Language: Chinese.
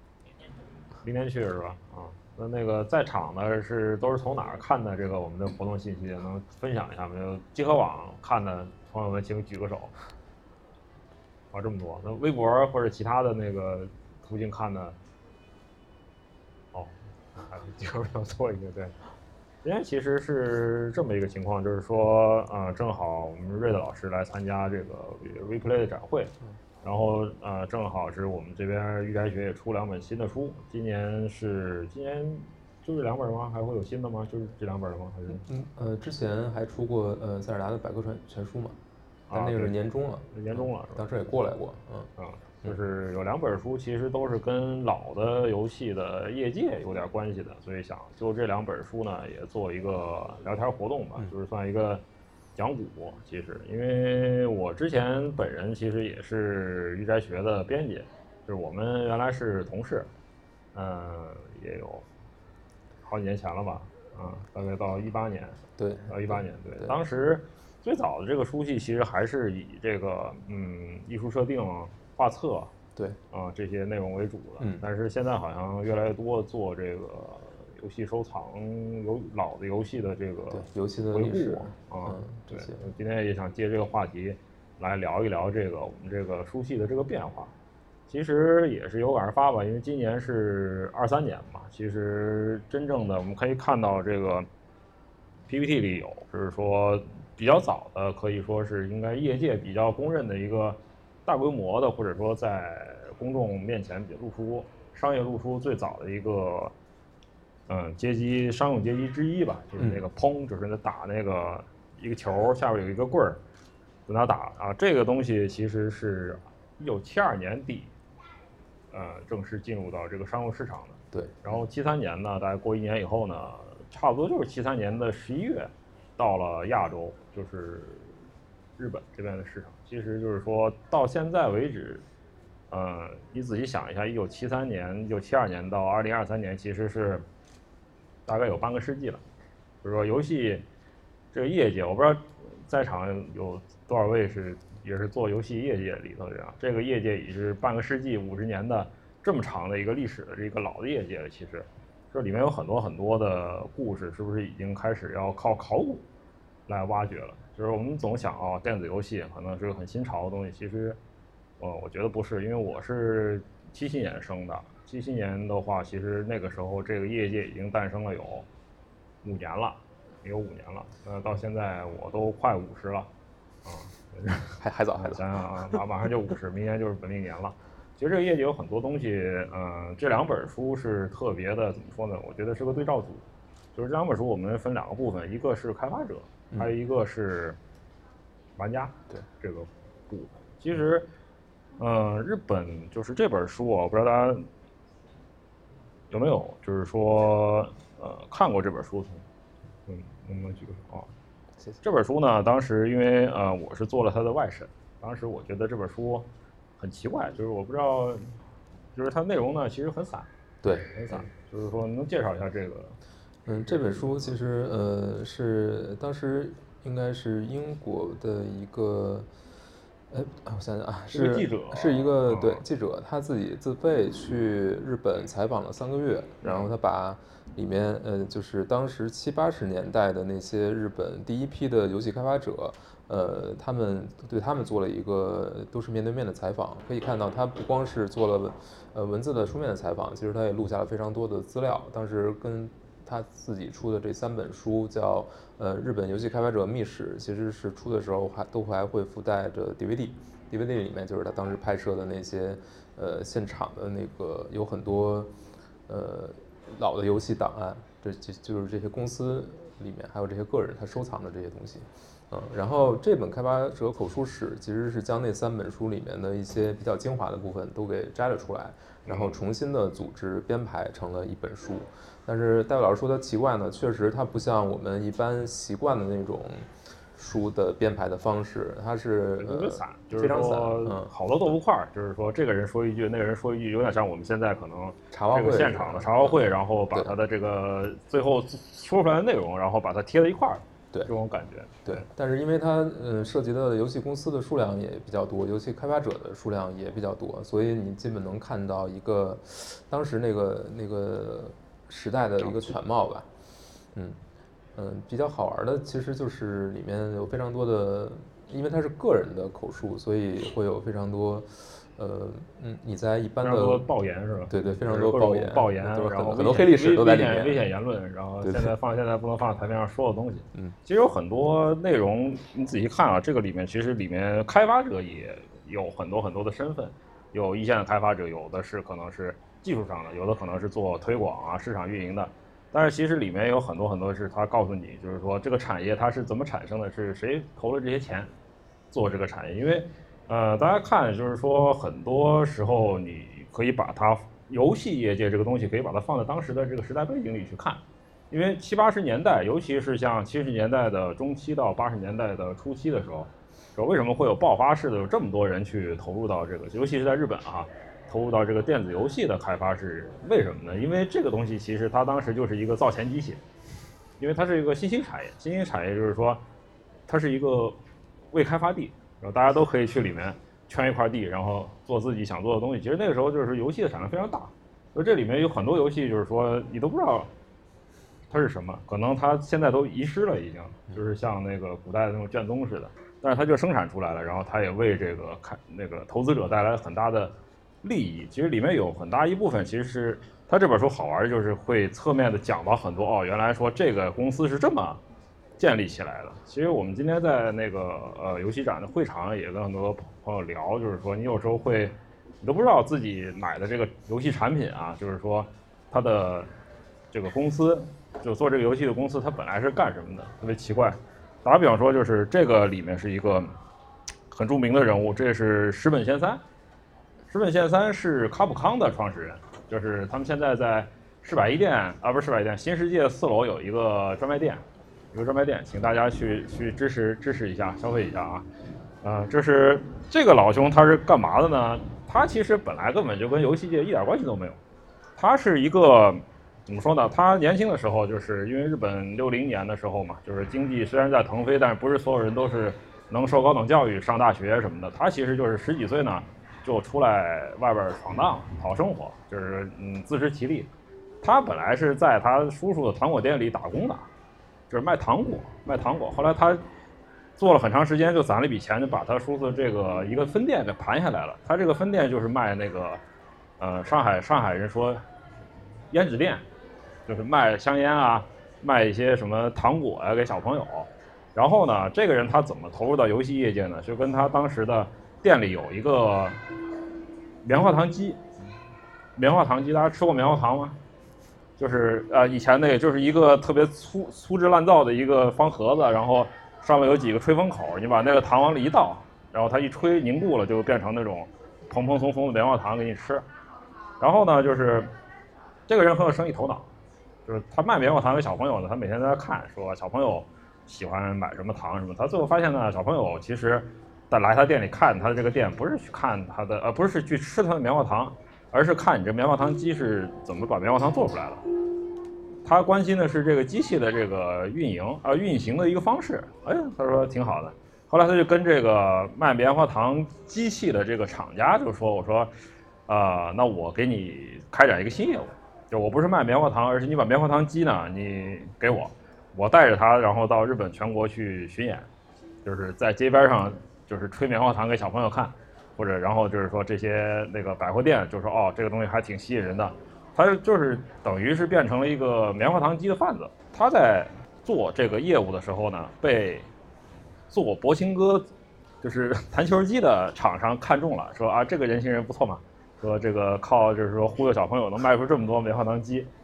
明天去是吧？啊，那那个在场的是都是从哪儿看的这个我们的活动信息？能分享一下吗？就集合网看的朋友们，请举个手。啊，这么多，那微博或者其他的那个途径看的，哦，还是集 合要做一个对。今天其实是这么一个情况，就是说，呃，正好我们瑞德老师来参加这个 Replay 的展会，然后呃，正好是我们这边御宅学也出两本新的书，今年是今年就这两本吗？还会有新的吗？就是这两本吗？还是？嗯呃，之前还出过呃塞尔达的百科全全书嘛，但那个是年终了，年终了，当时也过来过，嗯啊。就是有两本书，其实都是跟老的游戏的业界有点关系的，所以想就这两本书呢，也做一个聊天活动吧，就是算一个讲古。其实，因为我之前本人其实也是御宅学的编辑，就是我们原来是同事，嗯，也有好几年前了吧，嗯，大概到一八年，对，到一八年，对，当时最早的这个书系其实还是以这个嗯艺术设定。画册，对啊，这些内容为主的。嗯，但是现在好像越来越多做这个游戏收藏、有老的游戏的这个游戏的回顾啊。对，今天也想借这个话题来聊一聊这个我们这个书系的这个变化。其实也是有感而发吧，因为今年是二三年嘛。其实真正的我们可以看到这个 PPT 里有，就是说比较早的，可以说是应该业界比较公认的一个。大规模的，或者说在公众面前比露出商业露出最早的一个，嗯，街机商用街机之一吧，就是那个砰，就是那打那个一个球，下边有一个棍儿，在那打啊。这个东西其实是一九七二年底，呃，正式进入到这个商用市场的。对。然后七三年呢，大概过一年以后呢，差不多就是七三年的十一月，到了亚洲，就是日本这边的市场。其实就是说到现在为止，呃，你仔细想一下，一九七三年、一九七二年到二零二三年，其实是大概有半个世纪了。就是说，游戏这个业界，我不知道在场有多少位是也是做游戏业界里头的人。这个业界已是半个世纪、五十年的这么长的一个历史的这个老的业界了。其实，这里面有很多很多的故事，是不是已经开始要靠考古来挖掘了？就是我们总想啊，电子游戏可能是个很新潮的东西。其实，呃，我觉得不是，因为我是七七年生的。七七年的话，其实那个时候这个业界已经诞生了有五年了，有五年了。那到现在我都快五十了，啊，还还早还 早。想想啊，马马上就五十，明年就是本命年了。其实这个业界有很多东西，嗯，这两本书是特别的，怎么说呢？我觉得是个对照组。就是这两本书，我们分两个部分，一个是开发者。还有一个是玩家，对这个部分。其实，嗯，日本就是这本书啊，我不知道大家有没有，就是说，呃，看过这本书？嗯，能不能举个手啊？谢谢。这本书呢，当时因为呃，我是做了它的外审，当时我觉得这本书很奇怪，就是我不知道，就是它内容呢其实很散，对，很散。就是说，能介绍一下这个？嗯，这本书其实呃是当时应该是英国的一个，哎，我想想啊，是记者，是一个对记者，他自己自费去日本采访了三个月，然后他把里面呃就是当时七八十年代的那些日本第一批的游戏开发者，呃，他们对他们做了一个都是面对面的采访，可以看到他不光是做了呃文字的书面的采访，其实他也录下了非常多的资料，当时跟。他自己出的这三本书叫呃日本游戏开发者秘史，其实是出的时候还都还会附带着 DVD，DVD 里面就是他当时拍摄的那些呃现场的那个有很多呃老的游戏档案，这就就是这些公司里面还有这些个人他收藏的这些东西，嗯，然后这本开发者口述史其实是将那三本书里面的一些比较精华的部分都给摘了出来，然后重新的组织编排成了一本书。但是戴维老师说它奇怪呢，确实它不像我们一般习惯的那种书的编排的方式，它是特别散，就是说好多豆腐块儿，就是说这个人说一句，那个人说一句，有点像我们现在可能这个现场的茶话会，然后把他的这个最后说出来的内容，然后把它贴在一块儿，对这种感觉。对，但是因为它呃涉及到的游戏公司的数量也比较多，游戏开发者的数量也比较多，所以你基本能看到一个当时那个那个时代的一个全貌吧。嗯嗯，比较好玩的其实就是里面有非常多的，因为它是个人的口述，所以会有非常多。呃，嗯，你在一般的爆言是吧？对对，非常多爆言，爆言，然后很多黑历史都在里面，危险言论，然后现在放现在不能放在台面上说的东西。嗯，其实有很多内容，你仔细看啊，这个里面其实里面开发者也有很多很多的身份，有一线的开发者，有的是可能是技术上的，有的可能是做推广啊、市场运营的，但是其实里面有很多很多是他告诉你，就是说这个产业它是怎么产生的，是谁投了这些钱做这个产业，因为。呃，大家看，就是说，很多时候你可以把它游戏业界这个东西，可以把它放在当时的这个时代背景里去看，因为七八十年代，尤其是像七十年代的中期到八十年代的初期的时候，说为什么会有爆发式的有这么多人去投入到这个，尤其是在日本啊，投入到这个电子游戏的开发是为什么呢？因为这个东西其实它当时就是一个造钱机器，因为它是一个新兴产业，新兴产业就是说，它是一个未开发地。然后大家都可以去里面圈一块地，然后做自己想做的东西。其实那个时候就是游戏的产量非常大，所以这里面有很多游戏，就是说你都不知道它是什么，可能它现在都遗失了，已经就是像那个古代的那种卷宗似的。但是它就生产出来了，然后它也为这个开那个投资者带来很大的利益。其实里面有很大一部分，其实是它这本书好玩，就是会侧面的讲到很多哦，原来说这个公司是这么。建立起来的。其实我们今天在那个呃游戏展的会场也跟很多朋友聊，就是说你有时候会，你都不知道自己买的这个游戏产品啊，就是说它的这个公司就做这个游戏的公司，它本来是干什么的，特别奇怪。打个比方说，就是这个里面是一个很著名的人物，这是石本贤三。石本贤三是卡普康的创始人，就是他们现在在世百一店啊，不是世百一店，新世界四楼有一个专卖店。有个专卖店，请大家去去支持支持一下，消费一下啊！啊，这是这个老兄他是干嘛的呢？他其实本来根本就跟游戏界一点关系都没有。他是一个怎么说呢？他年轻的时候就是因为日本六零年的时候嘛，就是经济虽然在腾飞，但是不是所有人都是能受高等教育、上大学什么的。他其实就是十几岁呢就出来外边闯荡讨生活，就是嗯自食其力。他本来是在他叔叔的糖果店里打工的。就是卖糖果，卖糖果。后来他做了很长时间，就攒了一笔钱，就把他叔叔这个一个分店给盘下来了。他这个分店就是卖那个，呃，上海上海人说胭脂店，就是卖香烟啊，卖一些什么糖果啊给小朋友。然后呢，这个人他怎么投入到游戏业界呢？就跟他当时的店里有一个棉花糖机，棉花糖机，大家吃过棉花糖吗？就是呃，以前那个就是一个特别粗粗制滥造的一个方盒子，然后上面有几个吹风口，你把那个糖往里一倒，然后它一吹凝固了，就变成那种蓬蓬松松的棉花糖给你吃。然后呢，就是这个人很有生意头脑，就是他卖棉花糖给小朋友呢，他每天在那看，说小朋友喜欢买什么糖什么。他最后发现呢，小朋友其实在来他店里看他的这个店，不是去看他的，呃，不是去吃他的棉花糖。而是看你这棉花糖机是怎么把棉花糖做出来的，他关心的是这个机器的这个运营啊运行的一个方式。哎，他说挺好的。后来他就跟这个卖棉花糖机器的这个厂家就说：“我说，啊，那我给你开展一个新业务，就我不是卖棉花糖，而是你把棉花糖机呢，你给我，我带着它，然后到日本全国去巡演，就是在街边上就是吹棉花糖给小朋友看。”或者，然后就是说这些那个百货店就说哦，这个东西还挺吸引人的，他就是等于是变成了一个棉花糖机的贩子。他在做这个业务的时候呢，被做博兴哥，就是 弹球机的厂商看中了，说啊，这个人情人不错嘛，说这个靠就是说忽悠小朋友能卖出这么多棉花糖机。